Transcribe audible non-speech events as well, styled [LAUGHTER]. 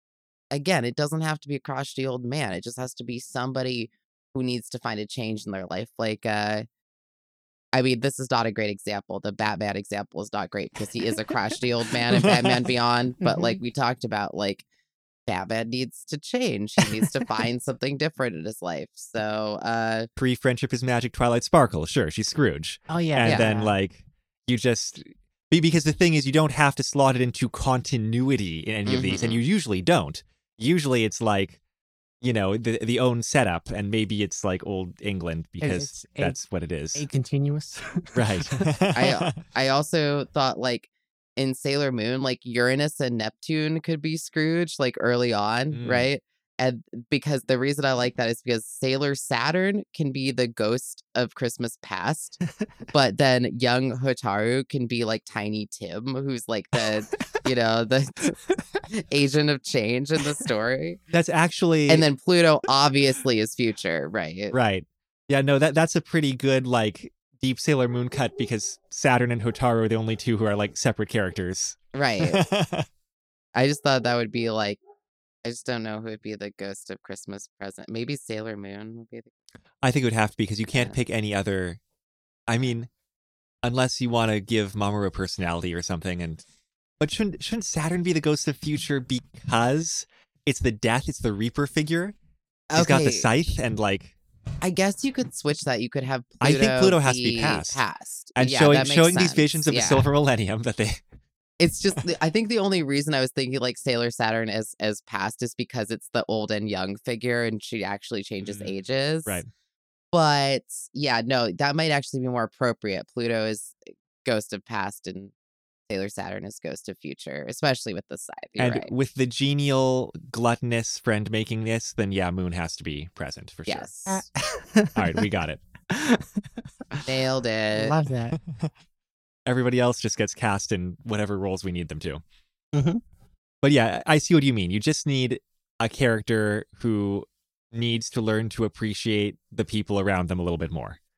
again, it doesn't have to be a crotchety old man. It just has to be somebody who needs to find a change in their life. Like, uh, I mean, this is not a great example. The Batman example is not great because he is a crotchety old man in Batman Beyond. But Mhm. like we talked about, like Batman needs to change. He needs to find something different in his life. So, uh, Pre friendship is magic, Twilight Sparkle. Sure, she's Scrooge. Oh yeah. and Yeah. then like you just be- because the thing is you don't have to slot it into continuity in any of these and Mhm. you usually don't usually it's like you know the the own setup and maybe it's like old england because it's a- that's what it is a continuous. [LAUGHS] right [LAUGHS] I- uh, I also thought like in Sailor Moon, like Uranus and Neptune could be Scrooge, like early on, Mm. right? And because the reason I like that is because Sailor Saturn can be the ghost of Christmas past, but then young Hotaru can be like Tiny Tim, who's like the, you know, the [LAUGHS] agent of change in the story. that's actually And then Pluto obviously is future, right? right yeah no that that's a pretty good like deep sailor moon cut because saturn and hotaru are the only two who are like separate characters [LAUGHS] Right. I just thought that would be like, I just don't know who would be the ghost of Christmas present. Maybe Sailor Moon would be the. I think it would have to be because you can't Yeah. pick any other. I mean, unless you want to give Mamoru a personality or something, and but shouldn't shouldn't Saturn be the ghost of future because it's the death, it's the Reaper figure. He's got the scythe, and like, I guess you could switch that. You could have. Pluto I think Pluto has to be past. Past. and Yeah, showing that makes showing these sense. visions of yeah. the silver millennium that they. It's just. the- I think the only reason I was thinking like Sailor Saturn as as past is because it's the old and young figure, and she actually changes Mhm. ages. Right. But yeah, no, that might actually be more appropriate. Pluto is eh, ghost of past, and Sailor Saturn is ghost of future, especially with the scythe. You're and right. with the genial, gluttonous friend making this, then yeah, Moon has to be present for sure. Yes. [LAUGHS] All right, we got it. Nailed it. [LAUGHS] Love that. Everybody else just gets cast in whatever roles we need them to. Mhm. But yeah, I see what you mean. You just need a character who needs to learn to appreciate the people around them a little bit more.